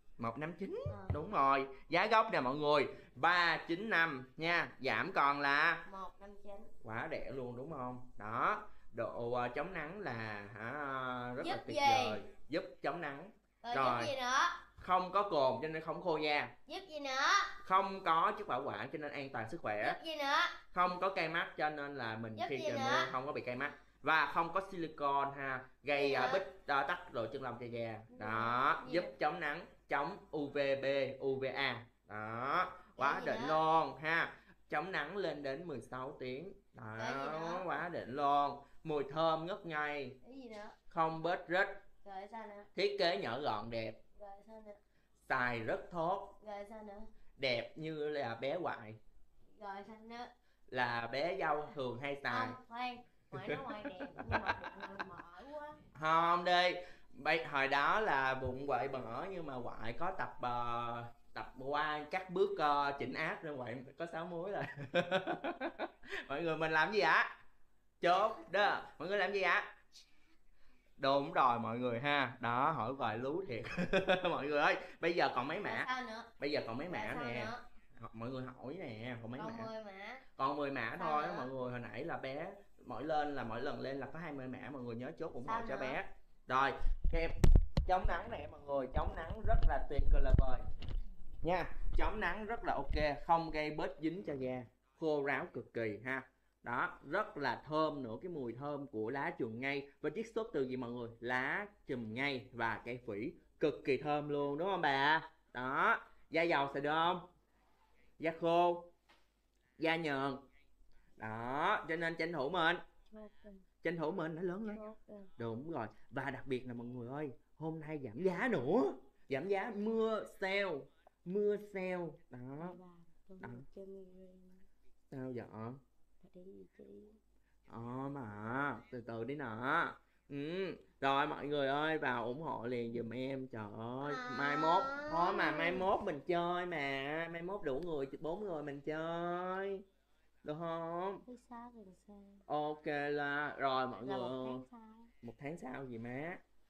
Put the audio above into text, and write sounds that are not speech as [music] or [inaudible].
159 Ờ. đúng rồi. Giá gốc nè mọi người 395 nha. Giảm còn là? Một năm chín. Quá rẻ luôn đúng không? Đó độ à, chống nắng là hả rất là Giúp tuyệt gì? vời. Giúp chống nắng rồi, Rồi. gì nữa? Không có cồn cho nên không khô da giúp gì nữa? Không có chất bảo quản cho nên an toàn sức khỏe. Giúp gì nữa? Không có cay mắt cho nên là mình Giúp khi trời mưa không có bị cay mắt. Và không có silicon ha gây nữa? bít à, tắc độ chân lông cho da. Đó Gì giúp chống nắng chống UVB UVA đó quá đỉnh luôn ha. Chống nắng lên đến 16 tiếng. Đó quá đỉnh luôn. Mùi thơm ngất nữa? Không bết rít rồi sao nữa? Thiết kế nhỏ gọn đẹp. Rồi sao nữa? Xài rất tốt rồi sao nữa? Đẹp như là bé ngoại rồi sao nữa? Là bé dâu thường hay xài không khoan. Ngoại nó ngoại đẹp nhưng mà bụng mở quá. Không đi. Bây hồi đó là bụng quậy bở nhưng mà ngoại có tập ờ, tập qua các bước ờ, chỉnh áp nên ngoại có sáu múi rồi. [laughs] Mọi người mình làm gì ạ? Chốt đó. Mọi người làm gì ạ đúng rồi mọi người ha. Đó hỏi hoài lú thiệt. [laughs] Mọi người ơi bây giờ còn mấy mã? Sao nữa? Bây giờ còn mấy mã nè? nữa? Mọi người hỏi nè còn mấy còn mã? 10 mã. Còn 10 mã Sao thôi nữa? mọi người hồi nãy là bé mỗi lên là mỗi lần lên là có 20 mã mọi người nhớ chốt ủng hộ cho bé. Rồi kem chống nắng nè mọi người chống nắng rất là tuyệt là vời. Nha chống nắng rất là ok không gây bết dính cho da khô ráo cực kỳ ha đó rất là thơm nữa cái mùi thơm của lá chùm ngay. Và chiết xuất từ gì mọi người? Lá chùm ngay và cây phỉ. Cực kỳ thơm luôn đúng không bà? Đó da dầu xài được không? Da khô da nhờn. Đó cho nên tranh thủ mình tranh thủ mình nó lớn lên. Đúng rồi. Và đặc biệt là mọi người ơi hôm nay giảm giá nữa. Giảm giá mưa sale mưa sale. Đó. Đó. sao vậy ờ mà từ từ đi nè. Ừ rồi mọi người ơi vào ủng hộ liền giùm em. Trời ơi mai mốt thôi mà mai mốt mình chơi mà. Mai mốt đủ người bốn người mình chơi. Được không? Ok là rồi mọi là người một tháng sau. Một tháng sau gì má?